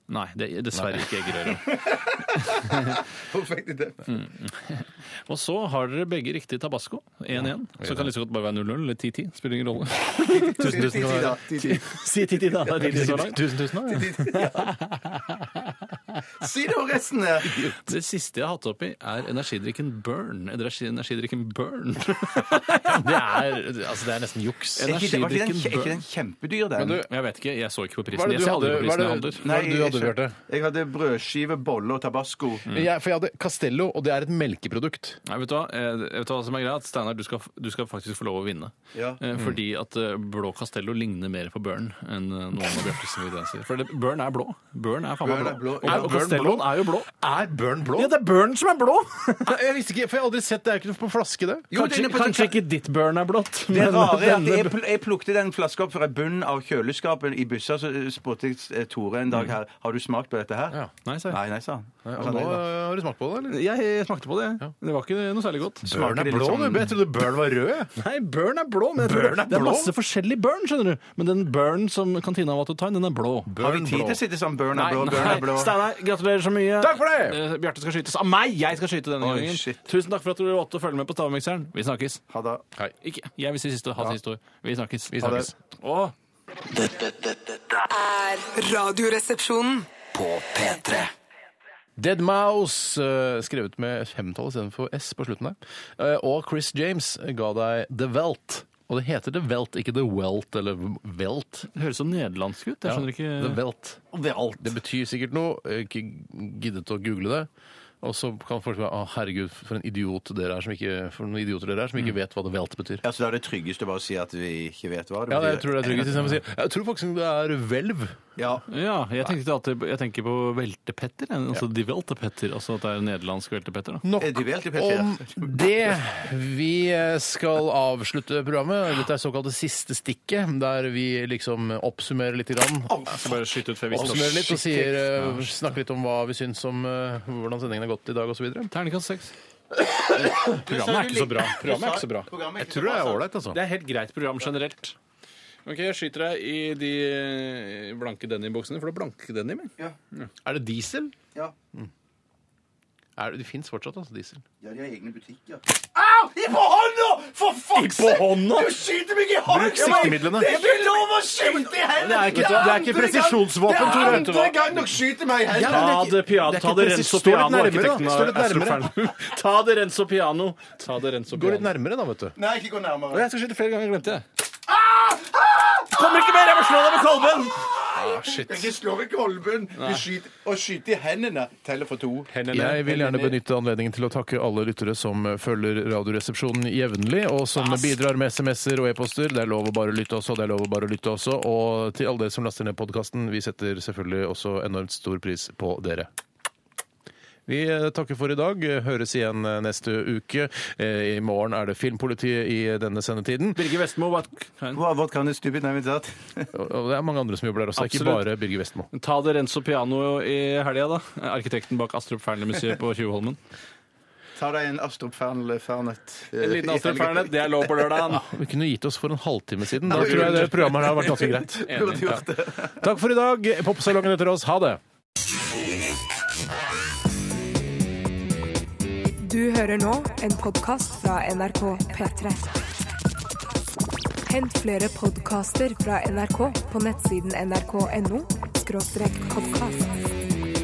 Nei, det er dessverre ikke eggerøre. Perfekt idé. Og så har dere begge riktig tabasco. 1-1. Så kan det like så godt bare være 0-0 eller 10-10. Spiller ingen rolle. Tusen, tusen, tusen, Si 10-10, da. Det er tidlig så langt. tusen, tusen takk. Si det, og resten eh. er Det siste jeg har hatt oppi, er energidrikken Burn. Eller energi- energidrikken Burn. Det er, altså, det er nesten juks. Er ikke, den- var ikke, den, Energidrikken er ikke Burn. den kjempedyr, den? Men du, Jeg vet ikke, jeg så ikke på Hva er prisen. det Jeg du ser aldri hadde, på hva er prisen jeg det, handler. hva er det du hadde, jeg, Bjarte? jeg hadde Mm. brødskive, bolle og tabasco. Jeg- Mm. For jeg hadde Castello, og det er et melkeprodukt. Nei, vet du hva, Eh, vet du hva som er greit? Steinar, du skal, du skal faktisk få lov å vinne. Ja. Mm. Eh, Fordi at eh, blå Castello ligner mer på Burn enn eh, noen av Bjørtes ingredienser. For det, Burn er blå. Burn er faen meg Burn er blå. blå, ja. Og, og Costelloen er jo blå. Er Børn blå? Ja, det er Burn som er blå! Jeg visste ikke, for jeg har aldri sett det. er jo ikke noe på flaske, det. Jo, det er Kanskje, inne på- kanskje ikke ditt Burn er blått. Det men rare er at denne jeg, pl jeg plukte den flaska opp fra bunnen av kjøleskapet i bussa, så eh, spurte jeg eh, Tore en dag her har du smakt på dette her. Ja. Nei, sa jeg. Nei, nei, sa han. Og Altså, nå nei, eh, da. har du smakt på det, eller? Jeg, jeg smakte på det. Det var ikke noe særlig godt. Børn er det litt blå, sånn- du. Jeg trodde børn var rød. jeg. Nei, Burn er blå. Men jeg tror Burn er det- det er blå? masse forskjellig Burn, skjønner du. Men den Burn som kantina var til å ta inn, den er blå. Har vi tid til å sitte sånn burn er blå, burn nei. er blå? Steinar, gratulerer så mye. Takk for det! Eh, Bjarte skal skytes av meg! Jeg skal skyte denne Oi, gangen. shit. Tusen takk for at du valgte å følge med på Stavmikseren. Vi snakkes. Ha det. Ikke, jeg vil si siste, ha siste ord. Vi snakkes. Vi snakkes. Å, Dette, dette, dette er Radioresepsjonen. På P3 Dead Mouse, eh, skrevet med femtall istedenfor S på slutten der. Eh, Og Chris James ga deg The Welt. Og det heter The Welt, ikke The Welt eller Welt. det høres så nederlandsk ut. Jeg Ja, skjønner ikke The Welt. Det betyr sikkert noe. Jeg har Ikke giddet å google det. Og så kan folk være Å, herregud, for en idiot dere er som ikke, for noen idioter dere er som ikke vet hva The Welt betyr. Ja, så da er det tryggeste bare å si at vi ikke vet hva det Ja, jeg betyr. tror det er tryggest. istedenfor å si, Jeg tror faktisk det er hvelv. Ja. Ja, jeg, tenkte alltid, jeg tenker på veltepetter. jeg. Altså de veltepetter. Altså at det er nederlandsk veltepetter. da. Nok Er de vel til Petter? om det. Vi skal avslutte programmet. Dette er såkalte siste stikket, der vi liksom oppsummerer litt. Grann. Jeg skal bare skyte ut før vi Oppsummerer litt og Shit. sier, eh, snakker litt om hva vi syns om eh, hvordan sendingen har gått i dag osv. Terningkast seks. Programmet er ikke så bra. Programmet er ikke så bra. Jeg tror det er ålreit, altså. Det er helt greit program generelt. Ok, Jeg skyter deg i de eh, blanke denim-boksene, for det er blanke denim. jeg. Er det diesel? Mm. Ja. Er det, det fins fortsatt, altså. Diesel. Ja, de har egne butikker. Au! I på hånda! For fuck's på hånda? Du skyter meg i hånda! Bruk siktemidlene. Det er ikke lov å skyte i hendene! Det er ikke- det er ikke andre gang- presisjonsvåpen, Tore. Det er andre gang dere skyter meg i hendene! Ta det, pia det er ta ikke det presis- Renzo stå litt Piano, nærmere, da. arkitekten Stå litt av Astro nærmere. Fern. Ta det Renzo Piano. Ta det Renzo Gå litt Piano. nærmere, da, vet du. Nei, ikke gå nærmere. Jeg skal skyte flere ganger, glemte jeg. Kommer ikke mer! Jeg må slå deg med kolben! Ikke slå meg i kolben. Du skyter, å skyte i hendene teller for to. Jeg vil gjerne benytte anledningen til å takke alle lyttere som følger Radioresepsjonen jevnlig, og som bidrar med SMS-er og e-poster. Det er lov å bare lytte også, det er lov å bare lytte også. Og til alle dere som laster ned podkasten, vi setter selvfølgelig også enormt stor pris på dere. Vi eh, takker for i dag. Høres igjen eh, neste uke. Eh, I morgen er det Filmpolitiet i denne sendetiden. Birger Vestmo, hva Hva, hva kan du stupid nei, men tatt? Og og det er mange andre som jobber der også, ikke Absolutt. bare Birger Vestmo. Ta det Renzo Piano i helga, da. Arkitekten bak Astrup Fearnley-museet på Tjuvholmen. Ta deg en Astrup Fernet. eh, En liten Astrup Fearnley, det er lov på lørdagen. Vi kunne gitt oss for en halvtime siden. Da tror jeg det programmet her har vært ganske greit. Enig. Takk for i dag. Popsalongen etter oss. Ha det. Du hører nå en podkast fra NRK P3. Hent flere podkaster fra NRK på nettsiden nrk.no podkast.